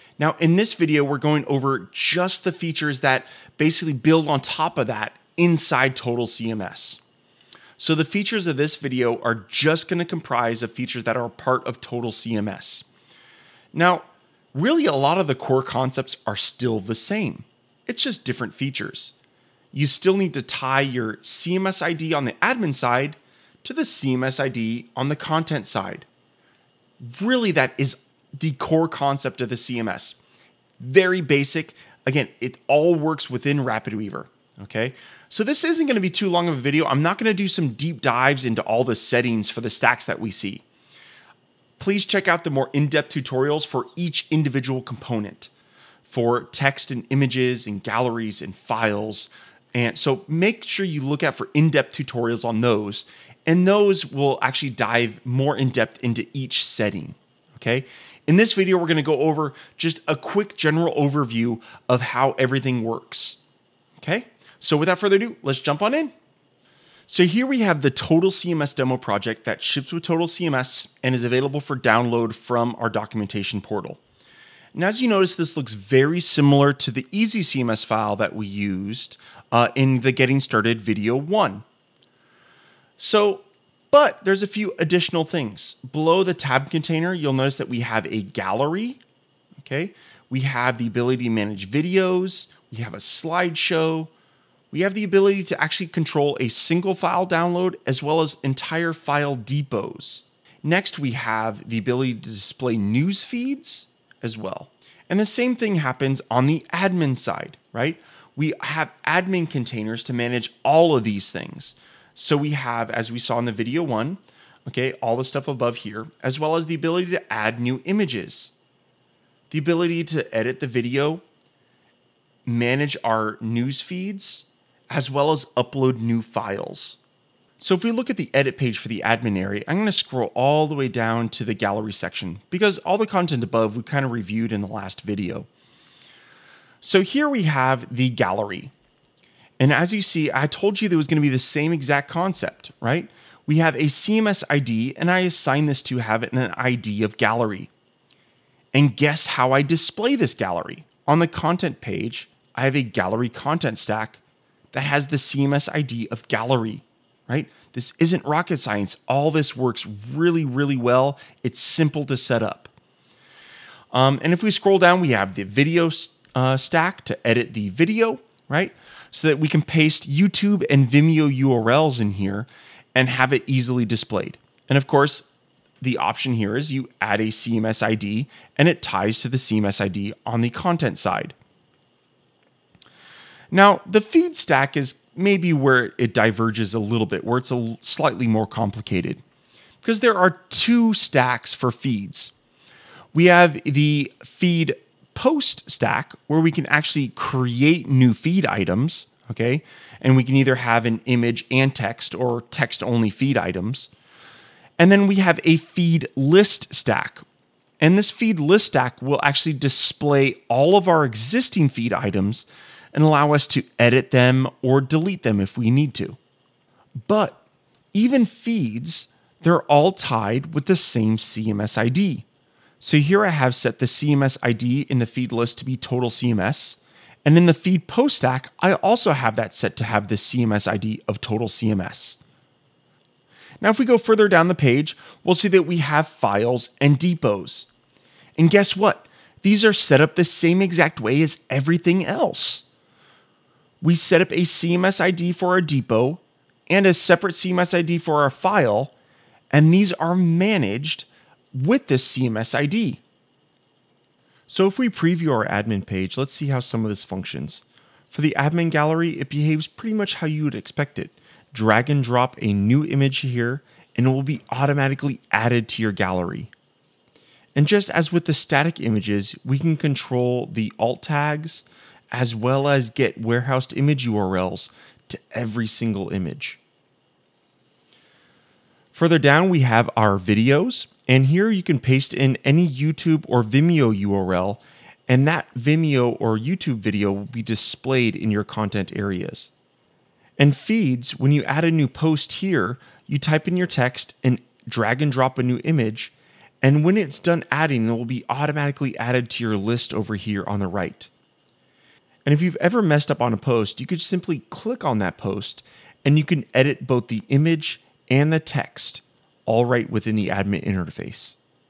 Now, in this video, we're going over just the features that basically build on top of that inside Total CMS. So the features of this video are just going to comprise of features that are a part of Total CMS. Now, really a lot of the core concepts are still the same. It's just different features. You still need to tie your CMS ID on the admin side to the CMS ID on the content side. Really, that is the core concept of the CMS. Very basic. Again, it all works within RapidWeaver. Okay, so this isn't going to be too long of a video. I'm not going to do some deep dives into all the settings for the stacks that we see please check out the more in-depth tutorials for each individual component for text and images and galleries and files. And so make sure you look out for in-depth tutorials on those. And those will actually dive more in depth into each setting. Okay. In this video, we're going to go over just a quick general overview of how everything works. Okay. So without further ado, let's jump on in. So here we have the Total CMS demo project that ships with Total CMS and is available for download from our documentation portal. And as you notice, this looks very similar to the Easy CMS file that we used uh, in the Getting Started video one. So, but there's a few additional things. Below the tab container, you'll notice that we have a gallery, okay? We have the ability to manage videos, we have a slideshow, we have the ability to actually control a single file download as well as entire file depots. Next, we have the ability to display news feeds as well. And the same thing happens on the admin side, right? We have admin containers to manage all of these things. So we have, as we saw in the video one, okay, all the stuff above here, as well as the ability to add new images, the ability to edit the video, manage our news feeds, as well as upload new files. So if we look at the edit page for the admin area, I'm going to scroll all the way down to the gallery section because all the content above we kind of reviewed in the last video. So here we have the gallery. And as you see, I told you there was going to be the same exact concept, right? We have a CMS ID and I assign this to have it an ID of gallery. And guess how I display this gallery? On the content page, I have a gallery content stack that has the CMS ID of gallery, right? This isn't rocket science. All this works really, really well. It's simple to set up. Um, and if we scroll down, we have the video uh, stack to edit the video, right? So that we can paste YouTube and Vimeo URLs in here and have it easily displayed. And of course, the option here is you add a CMS ID and it ties to the CMS ID on the content side. Now, the feed stack is maybe where it diverges a little bit, where it's a slightly more complicated. Because there are two stacks for feeds. We have the feed post stack, where we can actually create new feed items, okay? And we can either have an image and text or text only feed items. And then we have a feed list stack. And this feed list stack will actually display all of our existing feed items and allow us to edit them or delete them if we need to. But even feeds, they're all tied with the same CMS ID. So here I have set the CMS ID in the feed list to be total CMS. And in the feed post stack, I also have that set to have the CMS ID of total CMS. Now, if we go further down the page, we'll see that we have files and depots. And guess what? These are set up the same exact way as everything else we set up a CMS ID for our depot and a separate CMS ID for our file, and these are managed with this CMS ID. So if we preview our admin page, let's see how some of this functions. For the admin gallery, it behaves pretty much how you would expect it. Drag and drop a new image here, and it will be automatically added to your gallery. And just as with the static images, we can control the alt tags, as well as get warehoused image URLs to every single image. Further down, we have our videos, and here you can paste in any YouTube or Vimeo URL, and that Vimeo or YouTube video will be displayed in your content areas. And feeds, when you add a new post here, you type in your text and drag and drop a new image, and when it's done adding, it will be automatically added to your list over here on the right. And if you've ever messed up on a post, you could simply click on that post and you can edit both the image and the text all right within the admin interface.